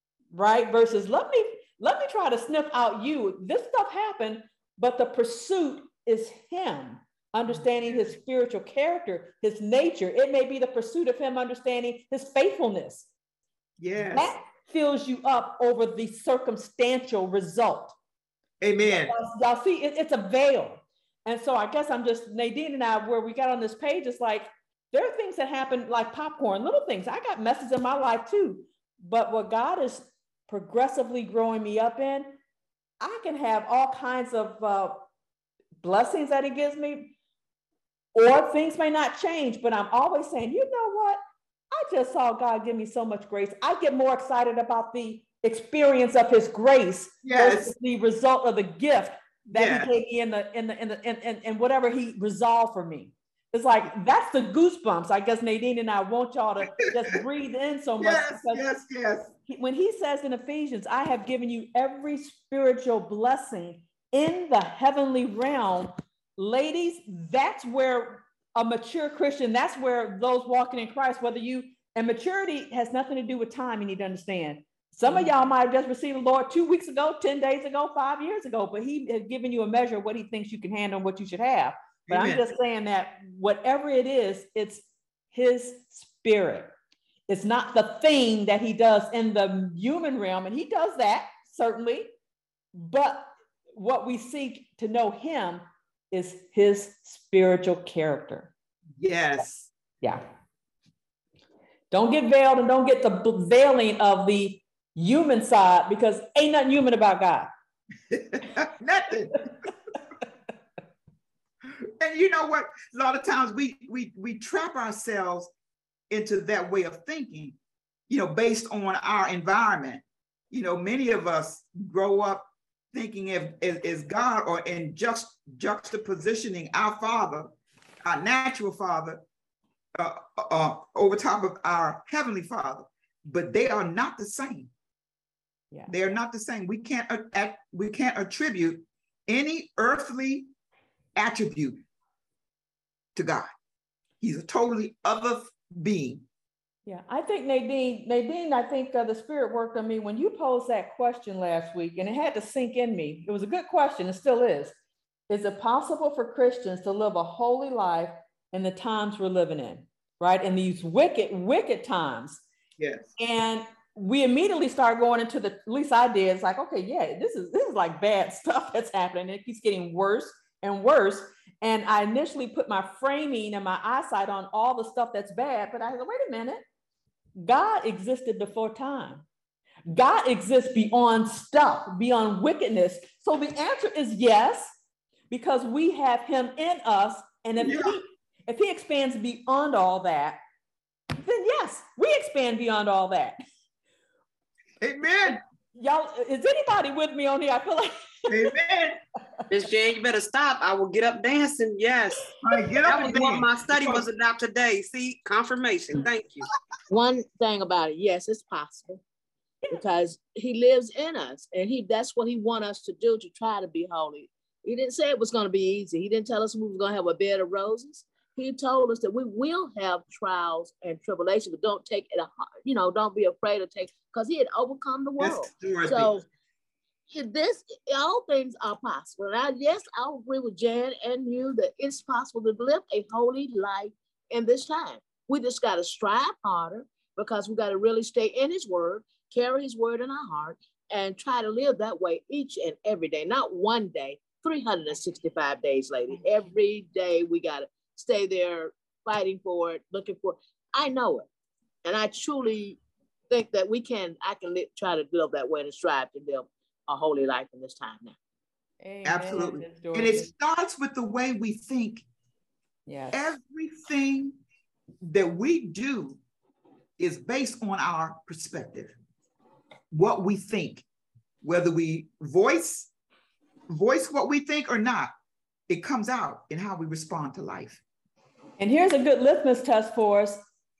right? Versus let me let me try to sniff out you. This stuff happened, but the pursuit is him understanding his spiritual character, his nature. It may be the pursuit of him understanding his faithfulness. Yes. That fills you up over the circumstantial result. Amen. Y'all see, it, it's a veil. And so I guess I'm just, Nadine and I, where we got on this page, it's like, there are things that happen like popcorn, little things. I got messes in my life too. But what God is progressively growing me up in, I can have all kinds of uh, blessings that He gives me, or things may not change, but I'm always saying, you know what? I just saw God give me so much grace. I get more excited about the experience of his grace yes. versus the result of the gift that he gave me in the in the in the in, in, in whatever he resolved for me. It's like that's the goosebumps. I guess Nadine and I want y'all to just breathe in so much. Yes, yes, yes. when he says in Ephesians, I have given you every spiritual blessing in the heavenly realm, ladies, that's where a mature Christian, that's where those walking in Christ, whether you and maturity has nothing to do with time, you need to understand. Some of mm-hmm. y'all might have just received the Lord two weeks ago, 10 days ago, five years ago, but He has given you a measure of what He thinks you can handle and what you should have. But Amen. I'm just saying that whatever it is, it's His Spirit. It's not the thing that He does in the human realm, and He does that certainly. But what we seek to know Him is His spiritual character. Yes. Yeah. Don't get veiled and don't get the veiling of the human side because ain't nothing human about God. nothing. and you know what? A lot of times we we we trap ourselves into that way of thinking, you know, based on our environment. You know, many of us grow up thinking of as, God or in just juxtapositioning our Father, our natural Father, uh, uh, over top of our heavenly Father, but they are not the same. Yeah. They are not the same. We can't uh, we can't attribute any earthly attribute to God. He's a totally other being. Yeah, I think Nadine, Nadine, I think uh, the spirit worked on me when you posed that question last week, and it had to sink in me. It was a good question, it still is. Is it possible for Christians to live a holy life in the times we're living in, right? In these wicked, wicked times. Yes. And we immediately start going into the, at least I did, it's like, okay, yeah, this is this is like bad stuff that's happening. It keeps getting worse and worse. And I initially put my framing and my eyesight on all the stuff that's bad, but I said, wait a minute, God existed before time. God exists beyond stuff, beyond wickedness. So the answer is yes. because we have him in us. And if yeah. he if he expands beyond all that, then yes, we expand beyond all that. Amen. Y'all, is anybody with me on here? I feel like Amen. Miss Jane, you better stop. I will get up dancing. Yes. Right, get up that was what my study was about today. See, confirmation. Thank you. One thing about it, yes, it's possible because he lives in us and he that's what he want us to do to try to be holy. He didn't say it was going to be easy. He didn't tell us we were going to have a bed of roses. He told us that we will have trials and tribulations, but don't take it, a heart, you know, don't be afraid to take, because he had overcome the world. So this, all things are possible. And I, yes, I agree with Jan and you that it's possible to live a holy life in this time. We just got to strive harder because we got to really stay in his word, carry his word in our heart, and try to live that way each and every day, not one day, 365 days, lady. Every day we got to stay there fighting for it, looking for it. I know it. And I truly think that we can, I can live, try to live that way and strive to live a holy life in this time now. Amen. Absolutely. And it starts with the way we think. Yes. Everything that we do is based on our perspective, what we think, whether we voice voice what we think or not, it comes out in how we respond to life. And here's a good litmus test for us.